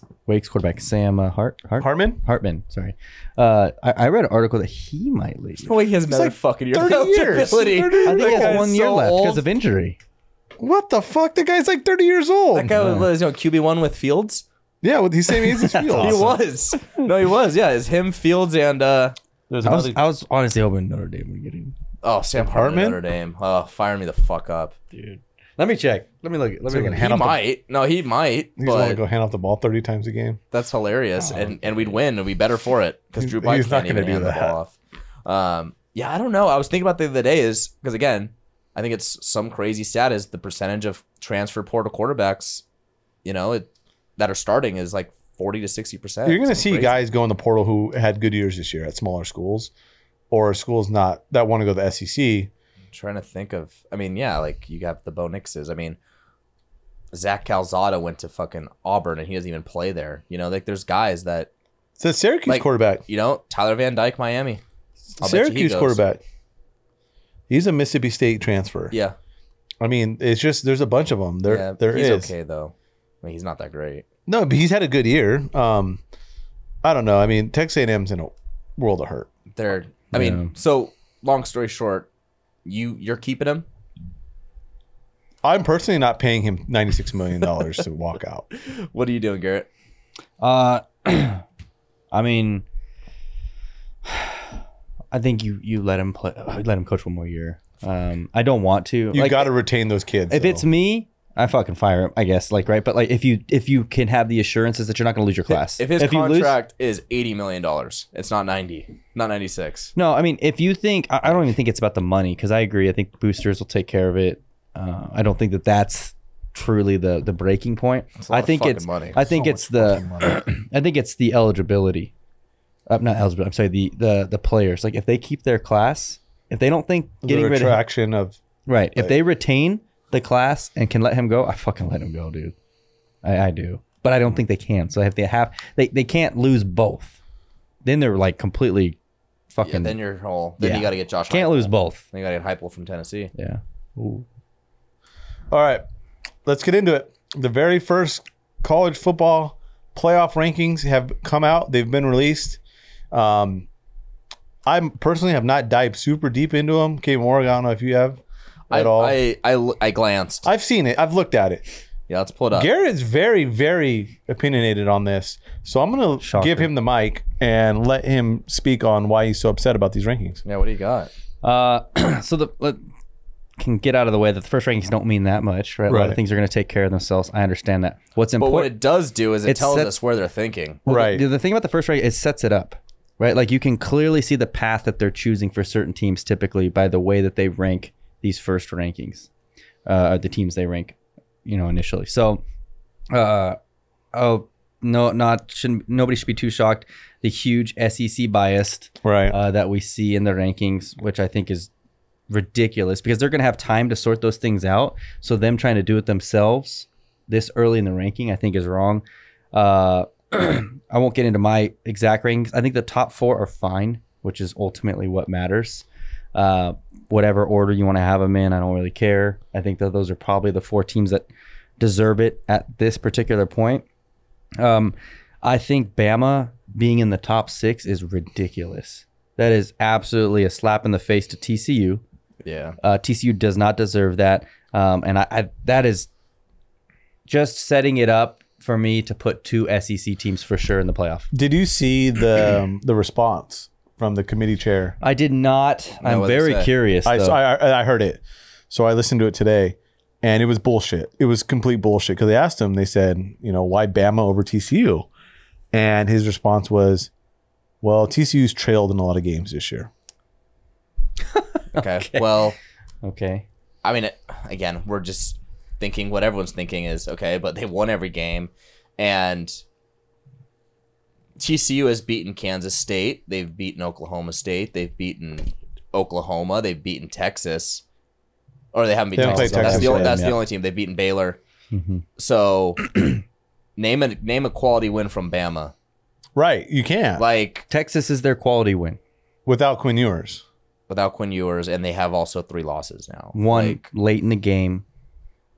Wake's quarterback Sam uh, Hart Hart Harmon. Hartman. Sorry, uh, I, I read an article that he might leave. Oh, he has another fucking year. 30 years. 30 I think he That has guy's one year so left because old. of injury. What the fuck? The guy's like thirty years old. That guy was, was you know, QB one with Fields. Yeah, with he's saying he's his field. He was. No, he was. Yeah, it's him, Fields, and uh, There's I was, another. I was honestly hoping Notre Dame would get in. oh, Sam Hartman, Hartman? Notre Dame. Oh, fire me the fuck up. Let me check. Let me look. Let So me we can look. at hand He off the- might. No, he might. He's going to But go hand off the ball 30 times a game. that's hilarious, and and we'd win, and we better for it because Drew Bledsoe Oh. He's not can't even gonna hand do the that. ball off. Um, yeah, I don't know. I was thinking about the other day is because again, I think it's some crazy stat is the percentage of transfer portal quarterbacks, you know, it, that are starting is like forty to sixty percent. You're going to see guys go in the portal who had good years this year at smaller schools or schools not that want to go to the E SEC. trying to think of. I mean, yeah, like you got the Bo Nixes. I mean, Zach Calzada went to fucking Auburn and he doesn't even play there. You know, like there's guys that It's the Syracuse Like- quarterback. you know Tyler Van Dyke, Miami. I'll bet you he Syracuse goes. quarterback. He's a Mississippi State transfer. Yeah, I mean, it's just there's a bunch of them. There, yeah, there he's is. okay though. I mean, he's not that great. No, but he's had a good year. Um, I don't know. I mean, Texas A&M's in a world of hurt. They're. I mean, so long story short, you you're keeping him. I'm personally not paying him 96 million dollars to walk out. What are you doing, Garrett? Uh, I mean, I think you you let him play. Let him coach one more year. Um, I don't want to. You Like, got to retain those kids. if it's though. me, I fucking fire him. I guess like right, but like if you if you can have the assurances that you're not going to lose your class. If his you lose- contract is eighty million dollars, it's not ninety, not ninety six. no, I mean if you think I, I don't even think it's about the money because I agree. I think boosters will take care of it. Uh, I don't think that that's truly the the breaking point. a lot I of think fucking it's money. I think it's the I think it's the eligibility. Uh, not eligibility. I'm sorry. The the the players. Like if they keep their class, if they don't think The getting rid of retraction of right, if they retain the class and can let him go, I fucking let him go, dude. I, I do, but I don't think they can. So if they have, they they can't lose both. Then they're like completely fucking. Yeah, then you're whole. Then Yeah. you got to get Josh. can't Heupel. lose both. Then you got to get Heupel from Tennessee. Yeah. All right, let's get into it. The very first college football playoff rankings have come out. They've been released. Um, I personally have not dived super deep into them. K. Morgan, I don't know if you have I, at all. I, I, I I glanced. have seen it. I've looked at it. Yeah, let's pull it up. Garrett's very, very opinionated on this, so I'm gonna Shocker. give him the mic and let him speak on why he's so upset about these rankings. yeah, what do you got? Uh, so the let, can get out of the way that the first rankings don't mean that much, right? A lot Right. of things are going to take care of themselves. I understand that. What's But important? what it does do is it, It tells sets- us where they're thinking. Right. The, the thing about the first rank it sets it up, right? Like you can clearly see the path that they're choosing for certain teams typically by the way that they rank these first rankings, uh, or the teams they rank, you know, initially. So, uh, oh no, not shouldn't nobody should be too shocked. The huge SEC biased Right. uh, that we see in the rankings, which I think is ridiculous because they're going to have time to sort those things out. So them trying to do it themselves this early in the ranking, I think is wrong. Uh, I won't get into my exact rankings. I think the top four are fine, which is ultimately what matters. Uh, whatever order you want to have them in, I don't really care. I think that those are probably the four teams that deserve it at this particular point. Um, I think Bama being in the top six is ridiculous. That is absolutely a slap in the face to TCU. Yeah. Uh, TCU does not deserve that, um, and I, I that is just setting it up for me to put two SEC teams for sure in the playoff. Did you see the um, the response from the committee chair? I did not. I'm what they very say. curious. I, though. so I I I heard it, so I listened to it today, and it was bullshit. It was complete bullshit because they asked him. They said, you know, why Bama over TCU, and his response was, well, TCU's trailed in a lot of games this year. Okay. Well, okay. I mean, it- again, we're just thinking what everyone's thinking is okay, but they won every game, and TCU has beaten Kansas State. They've beaten Oklahoma State. They've beaten Oklahoma. They've beaten Texas, or they haven't They beaten haven't Texas. played That's Texas the only, yet, that's yeah. Mm-hmm. the only team they've beaten Baylor. Mhm. So name a name a quality win from Bama. Right, you can't Like Texas is their quality win. without Quinn Ewers. without Quinn Ewers, and they have also three losses now. One Like, late in the game.